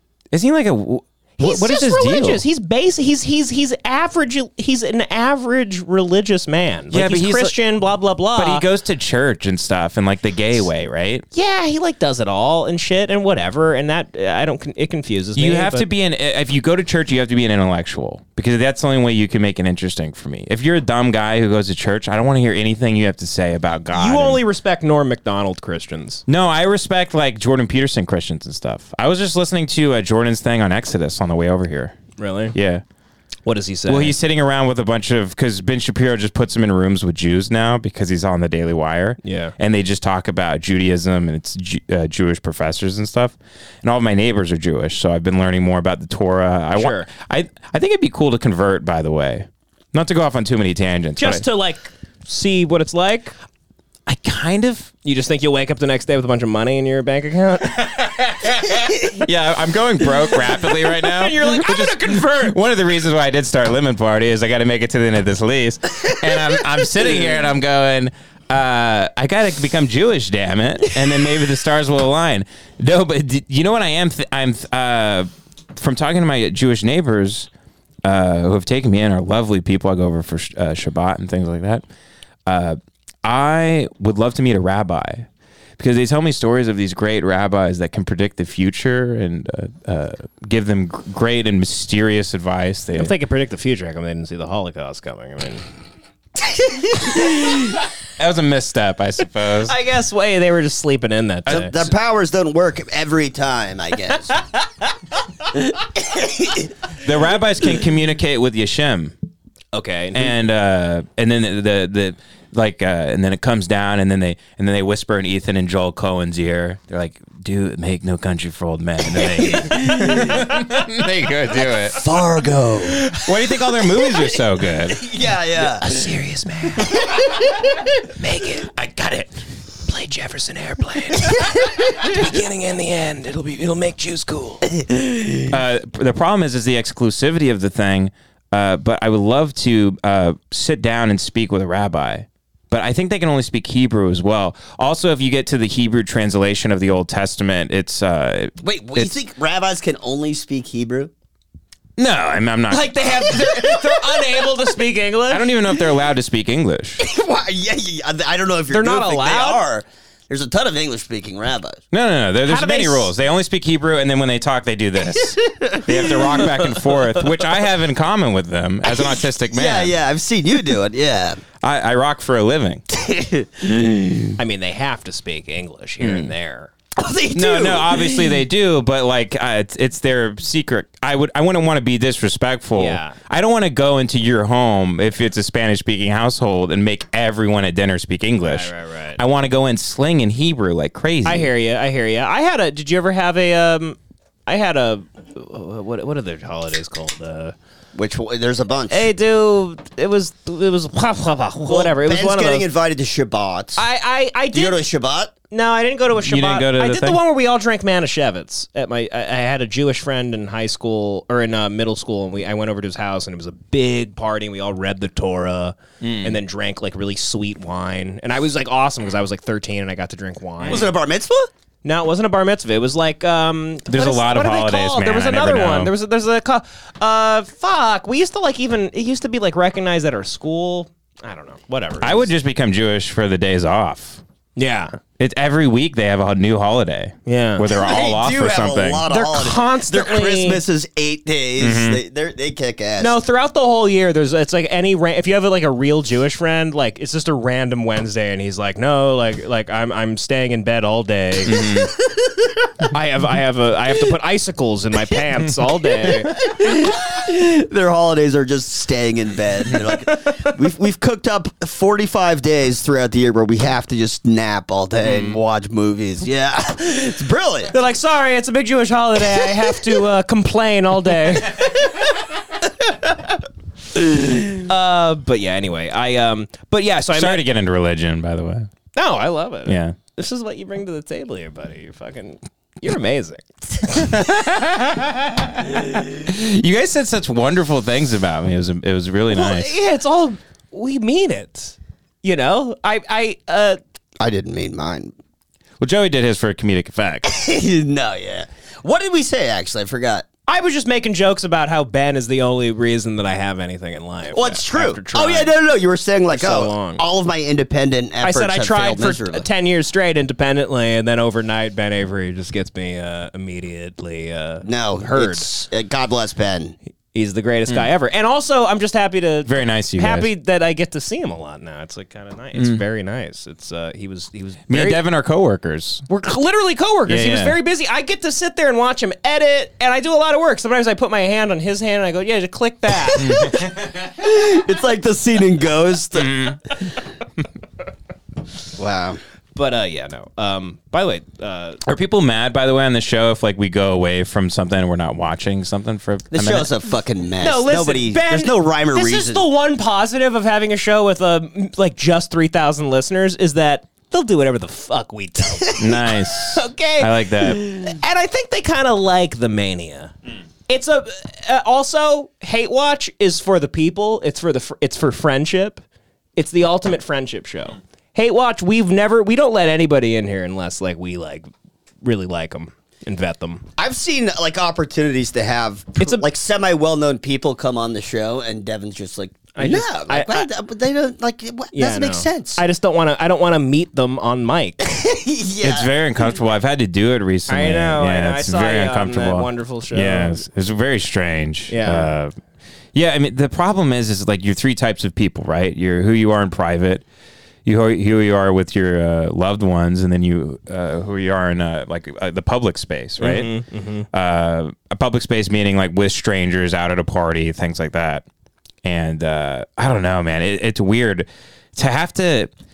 Is he like a? wh- He's what is just his religious. deal? He's base. He's he's he's average. He's an average religious man. Like, Yeah, but he's, he's like- Christian. blah blah blah. But he goes to church and stuff, and like the gay way, right? yeah, he like does it all and shit and whatever. And that I don't. con- It confuses me. You have but- to be an. If you go to church, you have to be an intellectual because that's the only way you can make it interesting for me. If you're a dumb guy who goes to church, I don't want to hear anything you have to say about God. You and- only respect Norm Macdonald Christians. No, I respect like Jordan Peterson Christians and stuff. I was just listening to uh, Jordan's thing on Exodus on the way over here. Really? Yeah. What does he say? Well, he's sitting around with a bunch of because Ben Shapiro just puts him in rooms with Jews now because he's on the Daily Wire. Yeah. and they just talk about Judaism and it's Ju- uh, Jewish professors and stuff. And all of my neighbors are Jewish, so I've been learning more about the Torah. I Sure. want. I I think it'd be cool to convert. By the way, not to go off on too many tangents. just but to like see what it's like. I, I kind of. You just think you'll wake up the next day with a bunch of money in your bank account. Yeah, I'm going broke rapidly right now. You're like, I'm gonna convert. one of the reasons why I did start Lemon Party is I got to make it to the end of this lease, and I'm I'm sitting here and I'm going. Uh, I gotta become Jewish, damn it, and then maybe the stars will align. No, but d- you know what? I am. Th- I'm th- uh, from talking to my Jewish neighbors uh, who have taken me in are lovely people. I go over for sh- uh, Shabbat and things like that. Uh, I would love to meet a rabbi because they tell me stories of these great rabbis that can predict the future and uh, uh, give them gr- great and mysterious advice. They, If they could predict the future, I mean, they didn't see the Holocaust coming. I mean, that was a misstep, I suppose. I guess way they were just sleeping in that day. Their powers don't work every time, I guess. the rabbis can communicate with Yeshem. okay, and uh, and then the the, the like uh, and then it comes down and then they and then they whisper in Ethan and Joel Cohen's ear. They're like, "Do make no country for old men." And then they, they go do it. Fargo. Why do you think all their movies are so good? Yeah, yeah. serious man, make it. I got it. Play Jefferson Airplane. beginning and the end. It'll be. It'll make Jews cool. Uh, the problem is is the exclusivity of the thing. Uh, but I would love to uh, sit down and speak with a rabbi but I think they can only speak Hebrew as well. Also, if you get to the Hebrew translation of the Old Testament, it's uh, Wait, what, you It's- think rabbis can only speak Hebrew? no, I'm, I'm not. Like they have, they're, they're unable to speak English. I don't even know if they're allowed to speak English. Why? Yeah, yeah, yeah. I don't know if They're you're not goofing. allowed? They are. There's a ton of English speaking rabbis. No, no, no. There, How there's do they many s- rules. They only speak Hebrew, and then when they talk, they do this. they have to rock back and forth, which I have in common with them as an autistic man. Yeah, yeah. I've seen you do it. Yeah. I, I rock for a living. I mean, they have to speak English here and there. they do. No, no, obviously they do, but like uh, it's, it's their secret. I would, I wouldn't want to be disrespectful. Yeah. I don't want to go into your home if it's a Spanish-speaking household and make everyone at dinner speak English. Right, right, right. I want to go and sling in Hebrew like crazy. I hear you. I hear you. I had a. Did you ever have a? Um, I had a. What what are the holidays called? Uh, Which one- there's a bunch. hey, dude. It was it was whatever. It was Ben's one of getting those. invited to Shabbat. I I I do you did. go to a Shabbat? no, I didn't go to a Shabbat. didn't go to I the did the thing? one where we all drank Manischewitz at my. I, I had a Jewish friend in high school or in uh, middle school, and we I went over to his house, and it was a big party, and we all read the Torah, Hmm. and then drank like really sweet wine, and I was like awesome because I was like 13 and I got to drink wine. Was it a bar mitzvah? No, it wasn't a bar mitzvah. It was like um. There's what a lot of what are they holidays, called? There man. was I never another know. one. There was a, there's a co- uh fuck. We used to like even it used to be like recognized at our school. I don't know. Whatever. I would just become Jewish for the days off. Yeah. It's every week they have a new holiday. Yeah. Where they're all They off do or have something. A lot of They're holidays. constantly- Their Christmas is eight days. They they're, they kick ass. No, throughout the whole year, there's it's like any ra- if you have like a real Jewish friend, like it's just a random Wednesday, and he's like, no, like like I'm I'm staying in bed all day. Mm-hmm. I have I have a I have to put icicles in my pants all day. their holidays are just staying in bed. They're like, we've we've cooked up forty five days throughout the year where we have to just nap all day and watch movies. Yeah, it's brilliant. They're like, sorry, it's a big Jewish holiday. I have to uh, complain all day. uh, but yeah. Anyway, I um. But yeah. So I Sorry to started. get into religion, by the way. No, I love it. Yeah. This is what you bring to the table here, buddy. You fucking. You're amazing. You guys said such wonderful things about me. It was it was really nice. Yeah, it's all we mean it. You know, I I uh I didn't mean mine. Well, Joey did his for comedic effect. no, yeah. What did we say? Actually, I forgot. I was just making jokes about how Ben is the only reason that I have anything in life. Well, it's true. After Oh trying. yeah, no, no, no. You were saying like, so oh, long. all of my independent I efforts. said I have tried failed for miserably. ten years straight independently, and then overnight Ben Avery just gets me uh, immediately. Uh, No, heard. it's- uh, God bless Ben. He's the greatest guy ever, and also I'm just happy to Hmm. Very nice, you happy guys. Hmm. that I get to see him a lot now. It's like kind of nice. It's very nice. It's uh, he was he was Me and very, Devin are coworkers. We're c- literally coworkers. Yeah, he was yeah. very busy. I get to sit there and watch him edit, and I do a lot of work. Sometimes I put my hand on his hand and I go, "Yeah, just click Hmm. that." It's like the scene in Ghost. wow. but uh, yeah, no. Um, by the way, uh, Are people mad, by the way, on the show if like we go away from something and we're not watching something for The a minute? show's a fucking mess. No, listen, Nobody, Ben, there's no rhyme or this reason. is the one positive of having a show with uh, m- like just three thousand listeners is that they'll do whatever the fuck we tell. them. nice. Okay. I like that. and I think they kind of like the mania. Mm. It's a uh, also hate watch is for the people. It's for the fr- it's for friendship. It's the ultimate friendship show. Hate watch. We've never we don't let anybody in here unless like we like really like them and vet them. I've seen like opportunities to have It's a- like semi well known people come on the show, and Devin's just like, no, just- like, I- what? But they don't like. it- What? doesn't no. make sense. I just don't want to. I don't want to meet them on mic. yeah. It's very uncomfortable. I've had to do it recently. I know, Yeah, I know. I it's saw very you on that uncomfortable. wonderful show. Yeah, it's, it's very strange. Yeah. Uh, yeah, I mean the problem is is like you're three types of people, right? You're who you are in private, you who who you are with your uh, loved ones, and then you uh, who you are in uh, like uh, the public space, right? Mm-hmm. Uh, a public space meaning like with strangers out at a party, things like that. And uh, I don't know, man. It, it's weird to have to.